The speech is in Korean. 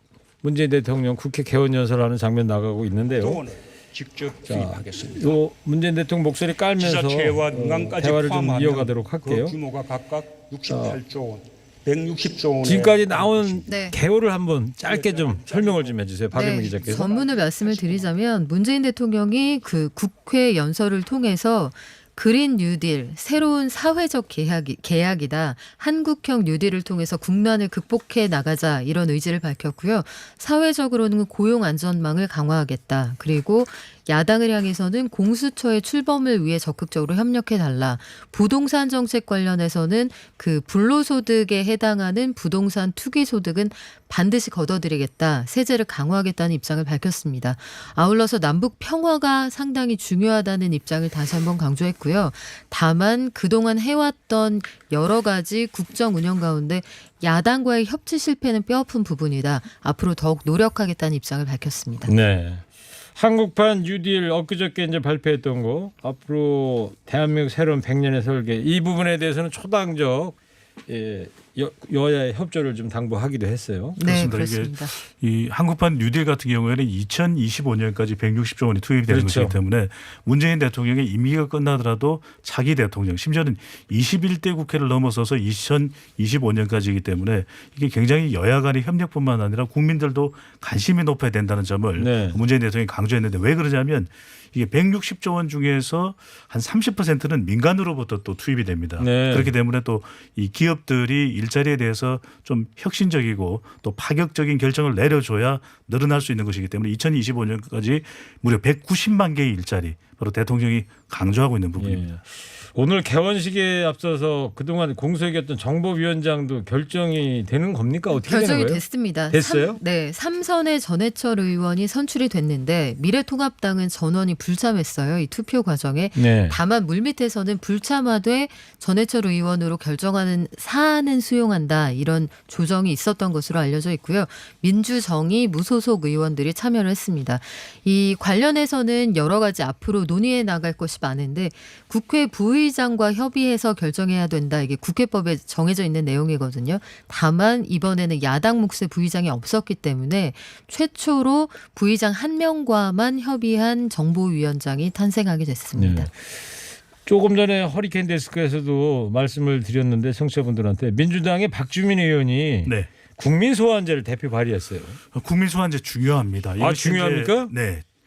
문재인 대통령 국회 개원 연설하는 장면 나가고 있는데요. 직접 투입하겠습니다. 요 문재인 대통령 목소리 깔면서 지자체와 어, 대화를 좀 이어가도록 할게요. 그 규모가 각각 68조 원, 160조 원. 지금까지 나온 네. 개요를 한번 짧게 좀 설명을 좀 해주세요. 박영민 네, 기자께서. 전문을 말씀을 드리자면 문재인 대통령이 그 국회 연설을 통해서 그린 뉴딜, 새로운 사회적 계약이, 계약이다. 한국형 뉴딜을 통해서 국난을 극복해 나가자 이런 의지를 밝혔고요. 사회적으로는 고용 안전망을 강화하겠다. 그리고 야당을 향해서는 공수처의 출범을 위해 적극적으로 협력해 달라. 부동산 정책 관련해서는 그 불로소득에 해당하는 부동산 투기 소득은 반드시 걷어들이겠다. 세제를 강화하겠다는 입장을 밝혔습니다. 아울러서 남북 평화가 상당히 중요하다는 입장을 다시 한번 강조했고요. 다만 그동안 해왔던 여러 가지 국정 운영 가운데 야당과의 협치 실패는 뼈아픈 부분이다. 앞으로 더욱 노력하겠다는 입장을 밝혔습니다. 네. 한국판 뉴딜 엊그저께 이제 발표했던 거 앞으로 대한민국 새로운 100년의 설계 이 부분에 대해서는 초당적 예, 여, 여야의 협조를 좀 당부하기도 했어요. 네, 그렇습니다. 이게 그렇습니다. 이 한국판 뉴딜 같은 경우에는 2025년까지 160조 원이 투입이 되는 그렇죠. 것이기 때문에 문재인 대통령의 임기가 끝나더라도 차기 대통령 심지어는 21대 국회를 넘어서서 2025년까지이기 때문에 이게 굉장히 여야 간의 협력뿐만 아니라 국민들도 관심이 높아야 된다는 점을 네. 문재인 대통령이 강조했는데 왜 그러냐면 이게 160조 원 중에서 한 30%는 민간으로부터 또 투입이 됩니다. 네. 그렇기 때문에 또 이 기업들이 일자리에 대해서 좀 혁신적이고 또 파격적인 결정을 내려줘야 늘어날 수 있는 것이기 때문에 2025년까지 무려 190만 개의 일자리 바로 대통령이 강조하고 있는 부분입니다. 예. 오늘 개원식에 앞서서 그동안 공석이었던 정보위원장도 결정이 되는 겁니까? 어떻게 되는 결정이 거예요? 됐습니다. 됐어요? 삼, 네, 삼선의 전해철 의원이 선출이 됐는데 미래통합당은 전원이 불참했어요. 이 투표 과정에. 네. 다만 물밑에서는 불참하되 전해철 의원으로 결정하는 사안은 수용한다 이런 조정이 있었던 것으로 알려져 있고요. 민주정의 무소속 의원들이 참여를 했습니다. 이 관련해서는 여러 가지 앞으로 논의해 나갈 것이 많은데 국회 부의 장과 협의해서 결정해야 된다 이게 국회법에 정해져 있는 내용이거든요. 다만 이번에는 야당 몫의 부의장이 없었기 때문에 최초로 부의장 한 명과만 협의한 정보위원장이 탄생하게 됐습니다. 네. 조금 전에 허리케인 데스크에서도 말씀을 드렸는데 청취자분들한테 민주당의 박주민 의원이 네. 국민 소환제를 대표 발의했어요. 국민 소환제 중요합니다. 아, 중요합니까? 이제 네.